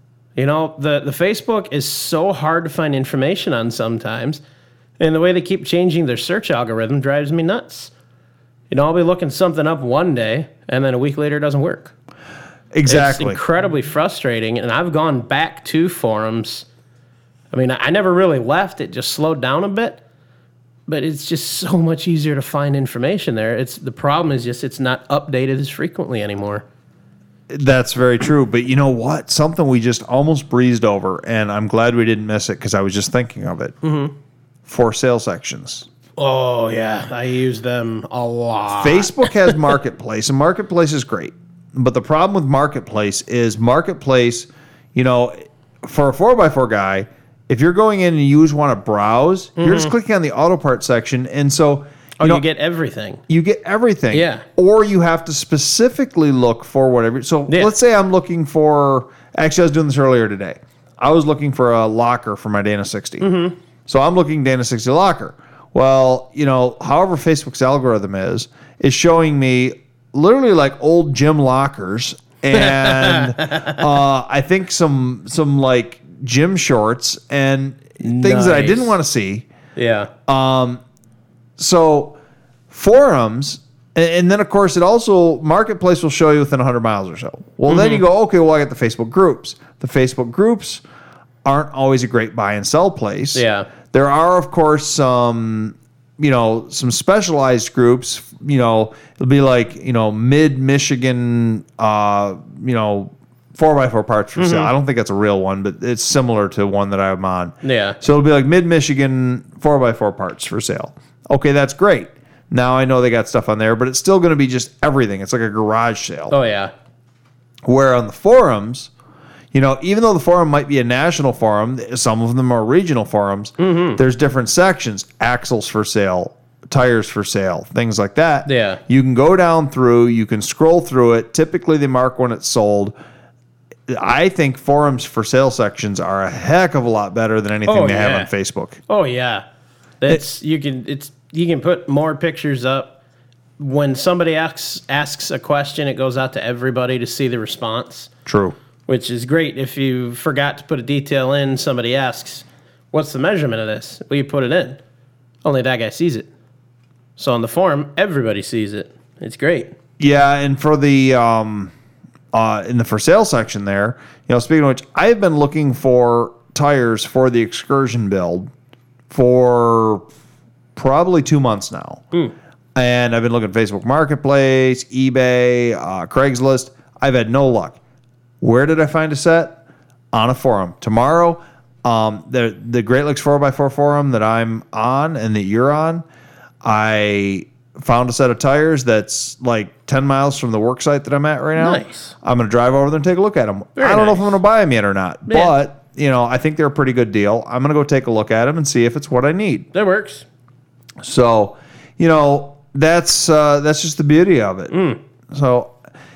You know, the the Facebook is so hard to find information on sometimes, and the way they keep changing their search algorithm drives me nuts. You know, I'll be looking something up one day, and then a week later it doesn't work. It's exactly. incredibly frustrating, and I've gone back to forums. I mean, I I never really left; it just slowed down a bit. But it's just so much easier to find information there. It's the problem is just it's not updated as frequently anymore. That's very true. But you know what? Something we just almost breezed over, and I'm glad we didn't miss it because I was just thinking of it. Mm-hmm. For sale sections. Oh yeah, I use them a lot. Facebook has Marketplace, and Marketplace is great. But the problem with Marketplace is Marketplace, you know, for a 4x4 guy, if you're going in and you just want to browse, you're just clicking on the auto parts section. And so you, Mm-hmm. Oh, know, you get everything. you get everything. Yeah. Or you have to specifically look for whatever. So Yeah. let's say I'm looking for, actually, I was doing this earlier today. I was looking for a locker for my Dana 60. Mm-hmm. So I'm looking Dana 60 locker. Well, you know, however Facebook's algorithm is, is showing me literally like old gym lockers and uh, I think some some like gym shorts and things that I Nice. didn't want to see Yeah. so forums and, and then of course it also marketplace will show you within 100 miles or so well then you go okay well i got the facebook groups the facebook groups aren't always a great buy and sell place Yeah. there are of course some you know some specialized groups you know it'll be like you know mid michigan uh you know four by four parts for sale i don't think that's a real one but it's similar to one that i'm on Yeah. so it'll be like mid Michigan 4x4 parts for sale. Okay, that's great. Now I know they got stuff on there, but it's still going to be just everything. It's like a garage sale. oh yeah. Where on the forums, you know, even though the forum might be a national forum, some of them are regional forums, Mm-hmm. there's different sections axles for sale, tires for sale, things like that. Yeah. You can go down through, you can scroll through it. Typically, they mark when it's sold. I think forums for sale sections are a heck of a lot better than anything Oh, they yeah. have on Facebook. Oh yeah, that's you can it's you can put more pictures up. When somebody asks asks a question, it goes out to everybody to see the response, True. which is great. If you forgot to put a detail in, somebody asks, "What's the measurement of this?" Well, you put it in. Only that guy sees it. So on the forum, everybody sees it. It's great. Yeah, and for the um uh in the for sale section there, you know, speaking of which, I've been looking for tires for the excursion build for probably two months now. And I've been looking at Facebook Marketplace, eBay, uh, Craigslist. I've had no luck. Where did I find a set? On a forum. Tomorrow, um, the the Great Lakes 4x4 forum that I'm on and that you're on, I found a set of tires that's like 10 miles from the work site that I'm at right now. Nice. I'm going to drive over there and take a look at them. Very I don't know if nice. I'm going to buy them yet or not, Yeah. but you know, I think they're a pretty good deal. I'm going to go take a look at them and see if it's what I need. That works. So, you know, that's uh, that's just the beauty of it. Mm. So,